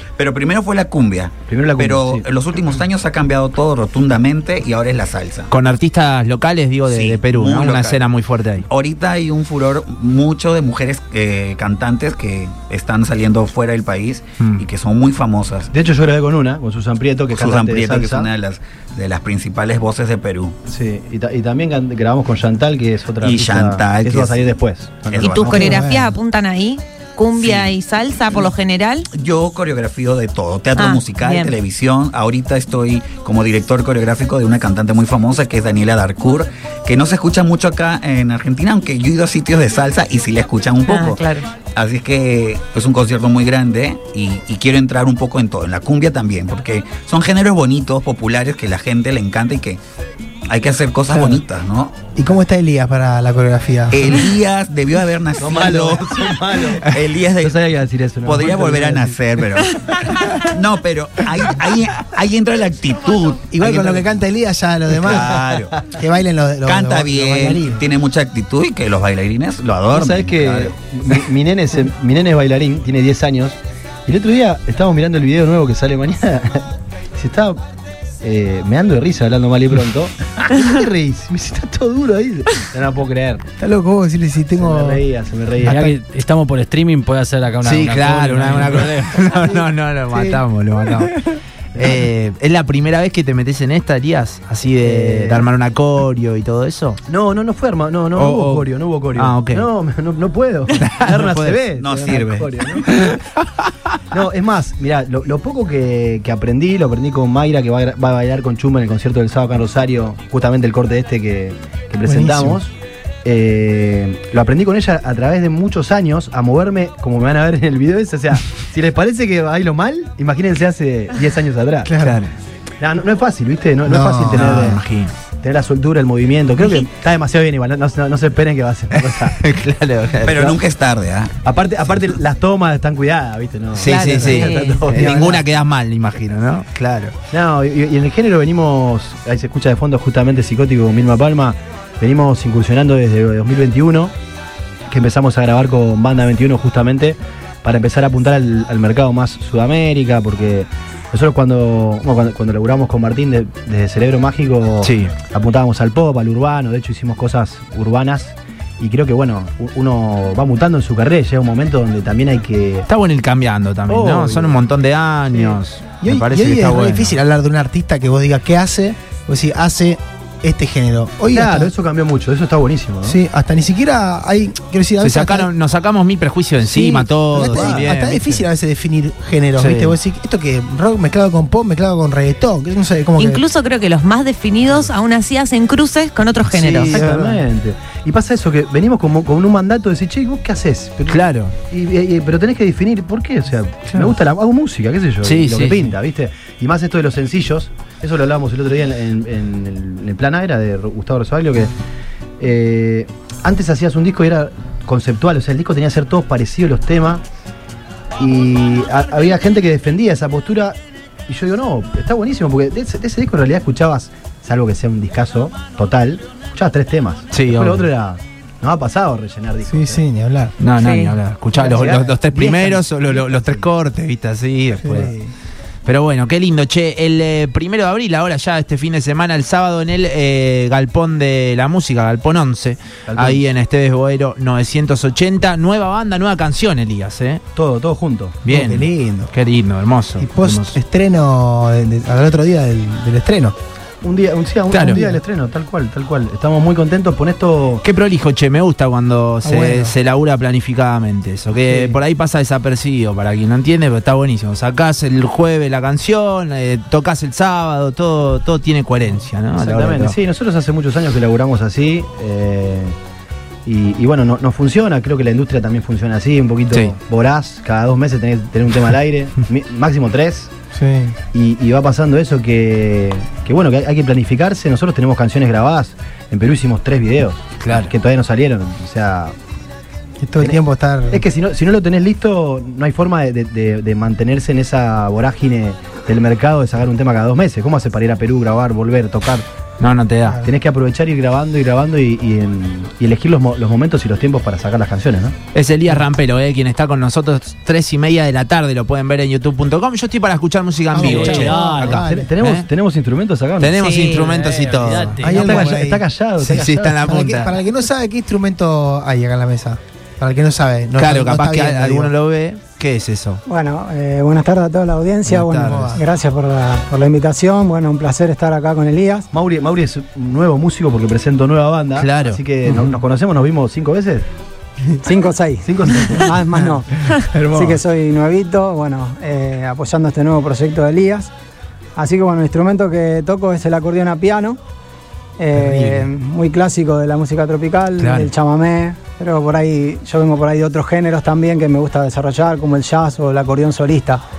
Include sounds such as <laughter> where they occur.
Pero primero fue la cumbia. Primero la cumbia, Pero sí. en los últimos años ha cambiado todo rotundamente y ahora es la salsa. Con artistas locales, digo, de, Sí, de Perú, muy ¿no? Una local. escena muy fuerte ahí. Ahorita hay un furor mucho de mujeres eh, cantantes que están saliendo fuera del país Mm. y que son muy famosas. De hecho, yo grabé con una, con Susan Prieto, que es Susan cantante de Prieto, que es salsa. una de las, de las principales voces de Perú. Sí, y, ta- y también can- grabamos con Chantal, que es otra. Y artista- Chantal, Eso que va a es- salir después. es ¿Y bueno. tus Qué coreografías bueno. apuntan ahí? ¿Cumbia Sí. y salsa por lo general? Yo coreografío de todo, teatro Ah, musical, bien. televisión. Ahorita estoy como director coreográfico de una cantante muy famosa que es Daniela Darcourt, que no se escucha mucho acá en Argentina, aunque yo he ido a sitios de salsa y sí la escuchan un poco. Ah, claro. Así es que es un concierto muy grande y, y quiero entrar un poco en todo, en la cumbia también, porque son géneros bonitos, populares, que la gente le encanta y que hay que hacer cosas Claro. bonitas, ¿no? ¿Y cómo está Elías para la coreografía? Eh, Elías debió haber nacido. Elías de- Yo sabía que iba a decir eso. ¿no? Podría Muy volver a terrible. nacer, pero. <laughs> No, pero ahí, ahí, ahí entra la actitud. Igual Ahí con entra lo que la- canta Elías, ya <laughs> lo demás. Eh, Claro. Que bailen los. los- los- Canta los bien, bailarines. tiene mucha actitud y que los bailarines lo adoran. Vos sabés que mi, mi nene se- mi nene es bailarín, tiene 10 años. Y el otro día estábamos mirando el video nuevo que sale mañana. <laughs> se está eh, meando de risa hablando mal y <laughs> pronto. ¿Qué te reís? Me dice, está todo duro ahí. No, no puedo creer. Está loco vos decirle si Se tengo. me reía, se me reía. Mirá que estamos por streaming, puede hacer acá una. sí, una claro, columna, <laughs> una, una coreo. No, no, no, lo matamos, lo matamos. Eh, ¿Es la primera vez que te metes en esta, Elías? Así de, de armar una coreo y todo eso. No, no, no fue arma, no, no, no Oh, hubo oh. coreo, no hubo coreo. Ah, ok. No, no, no puedo. La arma se puedes. ve. No se ve sirve. la coreo, ¿no? <laughs> No, es más, mirá, lo, lo poco que, que aprendí, lo aprendí con Mayra, que va a, gra- va a bailar con Chumba en el concierto del sábado acá en Rosario, justamente el corte este que, que presentamos. Eh, lo aprendí con ella a través de muchos años a moverme como me van a ver en el video ese. O sea, si les parece que bailo mal, imagínense hace 10 años atrás. Claro. No, no, no es fácil, ¿viste? No, no No, es fácil tener. no, eh, imagino. tener la soltura, el movimiento. Creo que está demasiado bien igual. No, no- no se esperen que va <laughs> a ser una cosa. claro, claro. Pero nunca es tarde, ¿ah? Aparte, aparte las tomas están cuidadas, ¿viste? No, Sí, Claro, sí, sí. sí. Eh, Todo bien Ninguna hablado. queda mal, imagino, ¿no? Claro. No, y, y en el género venimos, ahí se escucha de fondo justamente Psicótico con Milma Palma, venimos incursionando desde 2021, que empezamos a grabar con Banda 21 justamente para empezar a apuntar al, al mercado más Sudamérica, porque nosotros cuando, bueno, cuando, cuando laburamos con Martín de- desde Cerebro Mágico, Sí. apuntábamos al pop, al urbano, de hecho hicimos cosas urbanas. Y creo que bueno, u- uno va mutando en su carrera, y llega un momento donde también hay que Está bueno ir cambiando también, ¿no? Obvio. Son un montón de años. Y hoy, Me parece y hoy que es está muy bueno. difícil hablar de un artista que vos digas qué hace. Vos decís, hace este género. Hoy Claro, hasta- eso cambió mucho, eso está buenísimo, ¿no? Sí, hasta ni siquiera hay. Quiero decir, a Se veces hasta- sacaron, nos sacamos mil prejuicios encima, todos. Hasta, también, hasta es ¿viste? difícil a veces definir géneros, Sí. ¿viste? Vos decís, esto que rock mezclado con pop, mezclado con reggaetón, que no sé, como Incluso creo que los más definidos aún así hacen cruces con otros géneros. Sí, exactamente. Y pasa eso, que venimos como con un mandato de decir, che, ¿vos qué haces? Pero, Claro. y- y- pero tenés que definir por qué. O sea, me gusta la. Hago música, qué sé yo. Sí, y lo sí, que sí. pinta, ¿viste? Y más esto de los sencillos. Eso lo hablábamos el otro día en, en- en el, en el plan Agra de Ro- Gustavo Rosario, que eh, antes hacías un disco y era conceptual, o sea, el disco tenía que ser todos parecidos los temas. Y ha- había gente que defendía esa postura. Y yo digo, no, está buenísimo, porque de ese, de ese disco en realidad escuchabas, salvo que sea un discazo total, escuchabas tres temas. Sí, Después obvio. lo otro era. Nos ha pasado rellenar discos. Sí, ¿eh? sí, ni hablar. No, no, Sí. ni hablar. Escuchá los, los- los tres primeros, o lo- lo- los tres cortes, viste, así. Después. Sí. Pero bueno, qué lindo, che. El eh, primero de abril, ahora ya este fin de semana, el sábado en el eh, Galpón de la Música, Galpón 11, Galpón. ahí en Esteves Boero 980. Nueva banda, nueva canción, Elías, ¿eh? Todo, todo junto. Bien. Oh, Qué lindo. Qué lindo, hermoso. Y post hermoso. estreno de- de- al otro día del, del estreno. Un día, un, sí, un- Claro. un día del estreno, tal cual, tal cual. Estamos muy contentos por esto. Qué prolijo, che, me gusta cuando se, bueno. se labura planificadamente eso, que Sí. por ahí pasa desapercibido para quien no entiende, pero está buenísimo. Sacás el jueves la canción, eh, tocas el sábado, todo, todo tiene coherencia, ¿no? A Ah, la hora de Exactamente, todo. sí, nosotros hace muchos años que laburamos así. eh, y, y bueno, no- nos funciona, creo que la industria también funciona así, un poquito Sí. voraz. Cada dos meses tenés que tener un tema <laughs> al aire, mi- máximo tres. Sí. Y, y va pasando eso que, que bueno, que hay, hay que planificarse. Nosotros tenemos canciones grabadas. En Perú hicimos tres videos. Claro. Que todavía no salieron. O sea, Y todo el Tenés- tiempo estar. es que si no, si no lo tenés listo, no hay forma de, de- de- de mantenerse en esa vorágine del mercado de sacar un tema cada dos meses. ¿Cómo hace para ir a Perú, grabar, volver, tocar? No, no te da. Tenés que aprovechar ir grabando y grabando y, y, em, y elegir los, mo- los momentos y los tiempos para sacar las canciones, ¿no? Es Elías Rampelo, eh, quien está con nosotros tres y media de la tarde, lo pueden ver en youtube.com. Yo estoy para escuchar música en Vamos, vivo, escuchá, che. dale. Acá. Ten- tenemos, ¿Eh? tenemos instrumentos acá. o no? Tenemos Sí, instrumentos y eh, todo. olvidate. Hay está, algo calla- ahí. está callado. Sí, está sí, está en la callado. para, el que, para punta. el que no sabe qué instrumento hay acá en la mesa. Para el que no sabe. No, Claro, no- no capaz está que viendo, alguno digo. lo ve. ¿Qué es eso? Bueno, eh, buenas tardes a toda la audiencia. Buenas bueno, tardes. gracias por la, por la invitación. Bueno, un placer estar acá con Elías. Mauri, Mauri es un nuevo músico porque presento nueva banda. Claro. Así que no- nos conocemos, nos vimos cinco veces. Cinco o seis. Cinco seis. Más, más <laughs> no. Hermoso. Así que soy nuevito, bueno, eh, apoyando este nuevo proyecto de Elías. Así que bueno, el instrumento que toco es el acordeón a piano, eh, muy clásico de la música tropical, Claro. del chamamé, pero por ahí, yo vengo por ahí de otros géneros también que me gusta desarrollar, como el jazz o el acordeón solista.